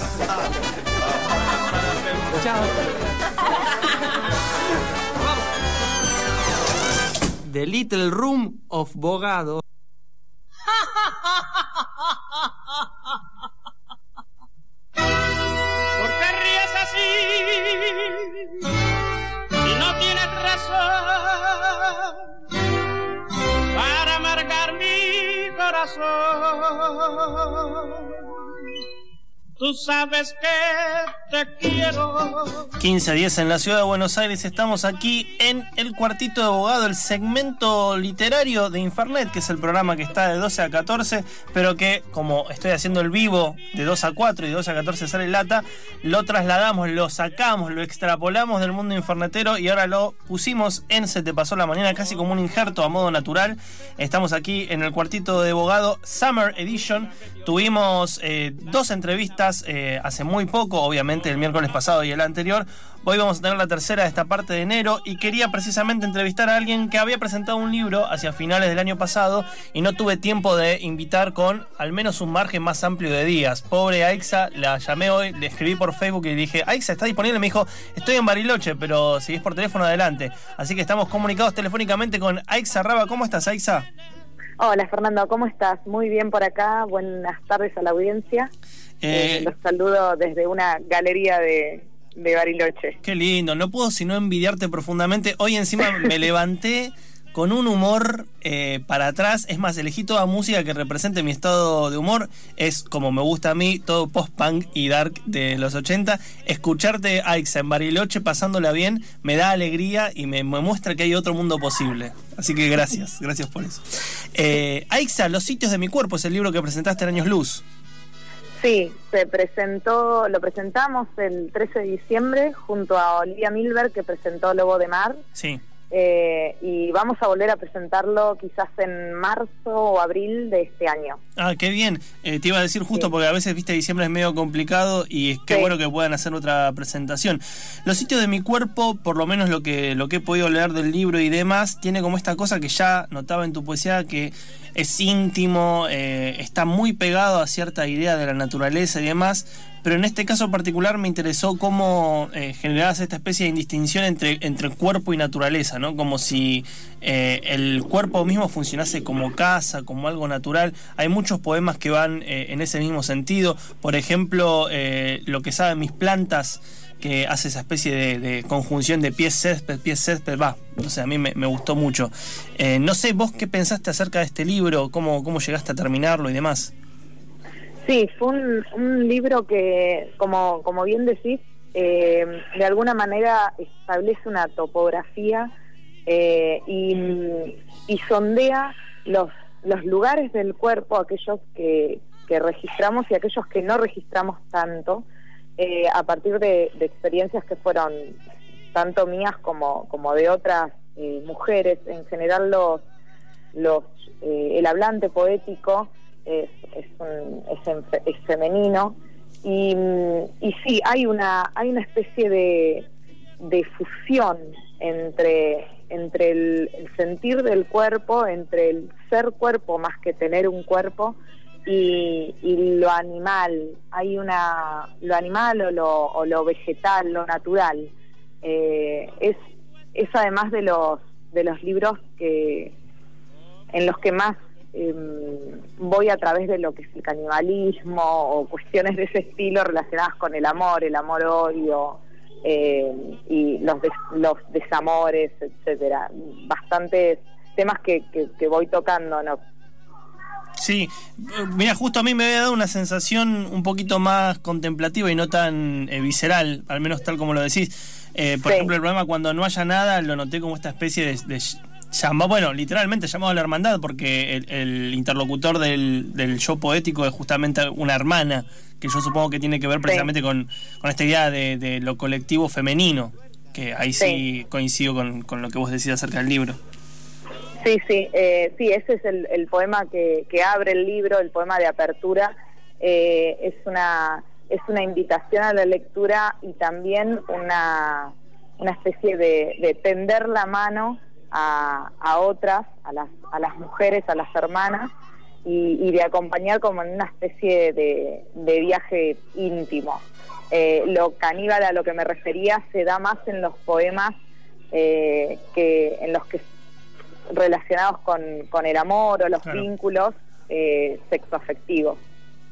Chao. Little Room of Bogado. ¿Por qué ríes así? Si no tienes razón para amargar mi corazón. Tú sabes que te quiero. 15 a 10 en la ciudad de Buenos Aires. Estamos aquí en El Cuartito de Abogado, el segmento literario de Infernet, que es el programa que está de 12 a 14, pero que, como estoy haciendo el vivo de 2 a 4 y de 2 a 14 sale lata, lo trasladamos, lo sacamos, lo extrapolamos del mundo infernetero y ahora lo pusimos en Se Te Pasó la Mañana, casi como un injerto a modo natural. Estamos aquí en el Cuartito de Abogado Summer Edition. Tuvimos eh, dos entrevistas eh, hace muy poco, obviamente el miércoles pasado y el anterior. Hoy vamos a tener la tercera de esta parte de enero y quería precisamente entrevistar a alguien que había presentado un libro hacia finales del año pasado y no tuve tiempo de invitar con al menos un margen más amplio de días. Pobre Aixa, la llamé hoy, le escribí por Facebook y dije, Aixa, ¿está disponible? Me dijo, estoy en Bariloche, pero si es por teléfono, adelante. Así que estamos comunicados telefónicamente con Aixa Raba. ¿Cómo estás, Aixa? Hola Fernando, ¿cómo estás? Muy bien por acá, buenas tardes a la audiencia. Eh, Eh, los saludo desde una galería de, de Bariloche. Qué lindo, no puedo sino envidiarte profundamente. Hoy encima me levanté con un humor eh, para atrás. Es más, elegí toda música que represente mi estado de humor. Es como me gusta a mí, todo post-punk y dark de los 80. Escucharte Aixa en Bariloche pasándola bien me da alegría y me, me muestra que hay otro mundo posible. Así que gracias, gracias por eso. Eh, Aixa, Los sitios de mi cuerpo es el libro que presentaste en Años Luz. Sí, se presentó, lo presentamos el 13 de diciembre junto a Olivia Milberg que presentó Lobo de Mar Sí. eh, y vamos a volver a presentarlo quizás en marzo o abril de este año. Ah, qué bien. Eh, te iba a decir justo Sí. porque a veces, viste, diciembre es medio complicado y es qué Sí. bueno que puedan hacer otra presentación. Los sitios de mi cuerpo, por lo menos lo que, lo que he podido leer del libro y demás, tiene como esta cosa que ya notaba en tu poesía que es íntimo, eh, está muy pegado a cierta idea de la naturaleza y demás. Pero en este caso particular me interesó cómo eh, generabas esta especie de indistinción entre, entre cuerpo y naturaleza, ¿no? Como si eh, el cuerpo mismo funcionase como casa, como algo natural. Hay muchos poemas que van eh, en ese mismo sentido. Por ejemplo, Lo que saben mis plantas, que hace esa especie de, conjunción de pies césped, pies césped, va. No sé, a mí me, gustó mucho. Eh, no sé, vos qué pensaste acerca de este libro, cómo, cómo llegaste a terminarlo y demás. Sí, fue un, un libro que, como, como bien decís, eh, de alguna manera establece una topografía eh, y, y sondea los, los lugares del cuerpo, aquellos que, que registramos y aquellos que no registramos tanto, eh, a partir de, de experiencias que fueron tanto mías como, como de otras eh, mujeres. En general, los, los, eh, el hablante poético es, es, un- es es femenino y, y sí hay una hay una especie de, de fusión entre entre el sentir del cuerpo entre el ser cuerpo más que tener un cuerpo y, y lo animal hay una lo animal o lo, o lo vegetal lo natural Eh, es es además de los de los libros que en los que más eh, voy a través de lo que es el canibalismo o cuestiones de ese estilo relacionadas con el amor, el amor-odio eh, y los, des- los desamores, etcétera. Bastantes temas que, que, que voy tocando, ¿no? Sí, mira, justo a mí me había dado una sensación un poquito más contemplativa y no tan eh, visceral, al menos tal como lo decís. Eh, por Sí. ejemplo, el programa Cuando no haya nada lo noté como esta especie de, de llama- bueno, literalmente llamado a la hermandad, porque el, el interlocutor del, del show poético es justamente una hermana, que yo supongo que tiene que ver precisamente con, con esta idea de, de lo colectivo femenino. que ahí sí, coincido con, con, lo que vos decís acerca del libro. Sí, sí, eh, sí, ese es el, poema que, que, abre el libro, el poema de apertura. Eh, es una es una invitación a la lectura y también una, una especie de, de tender la mano a, a, otras, a las, a las mujeres, a las hermanas, y, de acompañar como en una especie de, de viaje íntimo. Eh, lo caníbal a lo que me refería se da más en los poemas que en los que relacionados con, con el amor o los claro. vínculos eh, sexoafectivos.